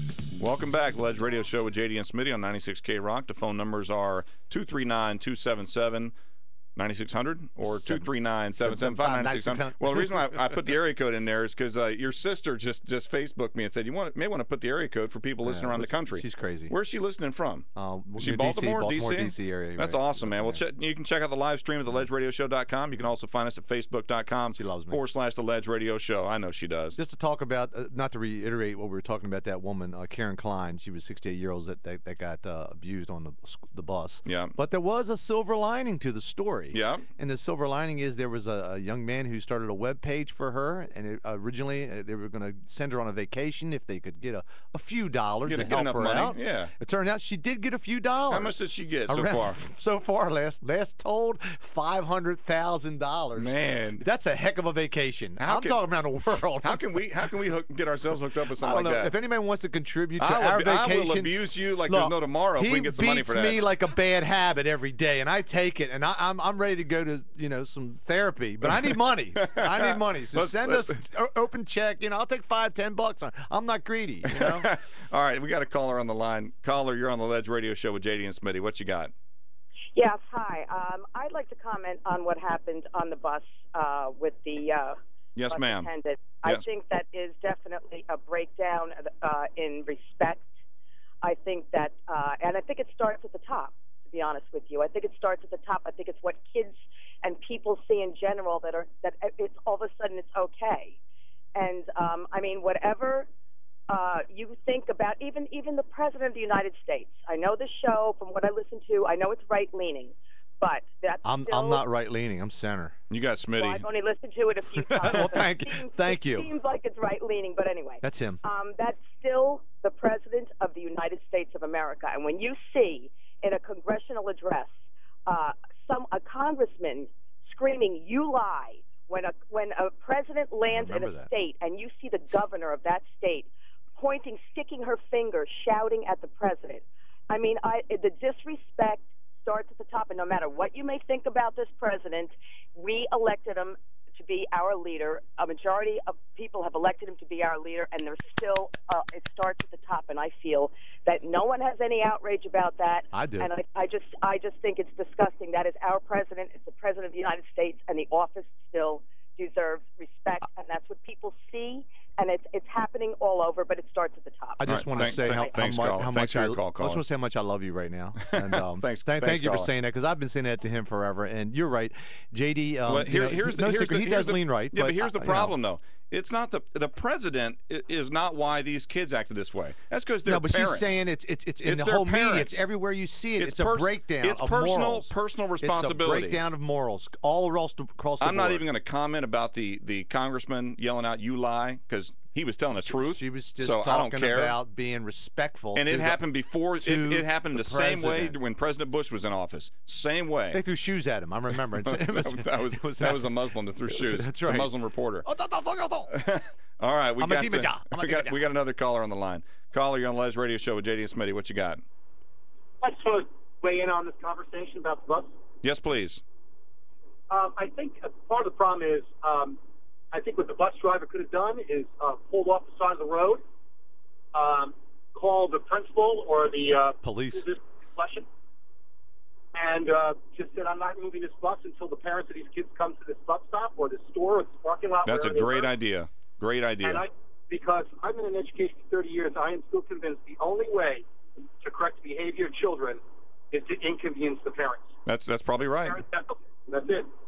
Welcome back, Ledge Radio Show with JD and Smitty on 96K Rock. The phone numbers are 239 277 9600 or 239 775 9600. Well, the reason why I, I put the area code in there is because uh, your sister just just Facebooked me and said you want may want to put the area code for people listening around the country. she's crazy. Where's she listening from? Um, Is she near Baltimore, DC, Baltimore, DC area, That's right. awesome, man. Well, check, you can check out the live stream at theledgeradioshow.com. You can also find us at facebook.com She loves me. forward slash the Ledge Radio Show. I know she does. Just to talk about, uh, not to reiterate what we were talking about, that woman, uh, Karen Klein, she was 68 years old that, that, that got uh, abused on the, sc- the bus. Yeah. But there was a silver lining to the story. Yeah. And the silver lining is there was a, a young man who started a web page for her, and it, originally uh, they were going to send her on a vacation if they could get a, a few dollars Get- to get help enough her money, out. yeah. It turned out she did get a few dollars. How much did she get so Around- far? So far, last last told five hundred thousand dollars. Man. that's a heck of a vacation. How I'm can- talking around the world. How can we how can we hook, get ourselves hooked up with I something don't know like if that? anybody wants to contribute to I will our be- I will vacation. abuse you like there's no tomorrow if He we can get some money for beats me that. like a bad habit every day, and I take it, and I, I'm I'm ready to go to you know some therapy, but I need money. I need money. So Let's- send us o- open check. You know, I'll take five, ten bucks. on I'm not greedy. You know. All right, we got a caller on the line. Caller, you're on the Ledge Radio Show with JD and Smitty. What you got? Yes, hi. Um, I'd like to comment on what happened on the bus uh, with the uh, Yes, bus ma'am. attendant. I Yes. think that is definitely a breakdown uh, in respect. I think that, uh, and I think it starts at the top. To be honest with you, I think it starts at the top. I think it's what kids and people see in general that are that it's all of a sudden it's okay. And um, I mean, whatever uh, you think about, even even the president of the United States. I know the show from what I listen to. I know it's right leaning, but that's I'm still, I'm not right leaning. I'm center. You got well, Smitty. I've only listened to it a few times. Well, but thank- it seems- thank you. It seems like it's right leaning, but anyway, That's him. um, that's still the president of the United States of America. And when you see in a congressional address uh, some a congressman screaming "You lie," when a when a president lands in a remember that. state and you see the governor of that state pointing, sticking her finger, shouting at the president. I mean, I, the disrespect starts at the top, and no matter what you may think about this president, we elected him to be our leader. A majority of people have elected him to be our leader, and there's still uh, it starts at the top. And I feel that no one has any outrage about that. I do. and I, I just I just think it's disgusting. That is our president. It's the president of the United States, and the office still deserves respect, Uh, and that's what people see. And it's it's happening all over, but it starts at the top. I just right, want to thank- say thank- how, thanks, how much, caller. how Thanks much for I, your call, I caller. just want to say how much I love you right now. And, um, Thanks- thank- thanks, thank you for caller. saying that because I've been saying that to him forever, and you're right, JD. Um, Well, you here- know, here's the, no here's secret, the- he here's does the- lean right. Yeah, but here's the I- you know, problem though. It's not the the president i- is not why these kids acted this way. That's because they're No, but parents. she's saying it's it's it's in It's the their whole media. parents. It's everywhere you see it. It's, a pers- breakdown. It's of personal morals. personal responsibility. It's a breakdown of morals all across the, across the I'm not board. even going to comment about the the congressman yelling out "you lie" because he was telling the truth. She was just so I don't talking care. about being respectful. and to it the- happened before. It, to it happened the, the same way president. when President Bush was in office. Same They way. threw shoes at him. I remember. It's- it was, that was, it was that was a Muslim that threw was- shoes. that's It was A right. Muslim reporter. Oh, don't- don't- don't- don't. All right, we I'm a got demon, to- yeah. I'm a we got demon, we got another caller on the line. Caller, you're on Les Radio Show with JD and Smitty. What you got? I just want to weigh in on this conversation about the bus. Yes, please. Um, I think uh, part of the problem is, um, I think what the bus driver could have done is uh, pulled off the side of the road, um, called the principal or the uh, Police. this question, and uh, just said, "I'm not moving this bus until the parents of these kids come to this bus stop or this store or this parking lot." That's a wherever they great were." idea. Great idea. And I, because I've been in education for 30 years, I am still convinced the only way to correct the behavior of children is to inconvenience the parents. that's that's probably right. Parents have to- That's it.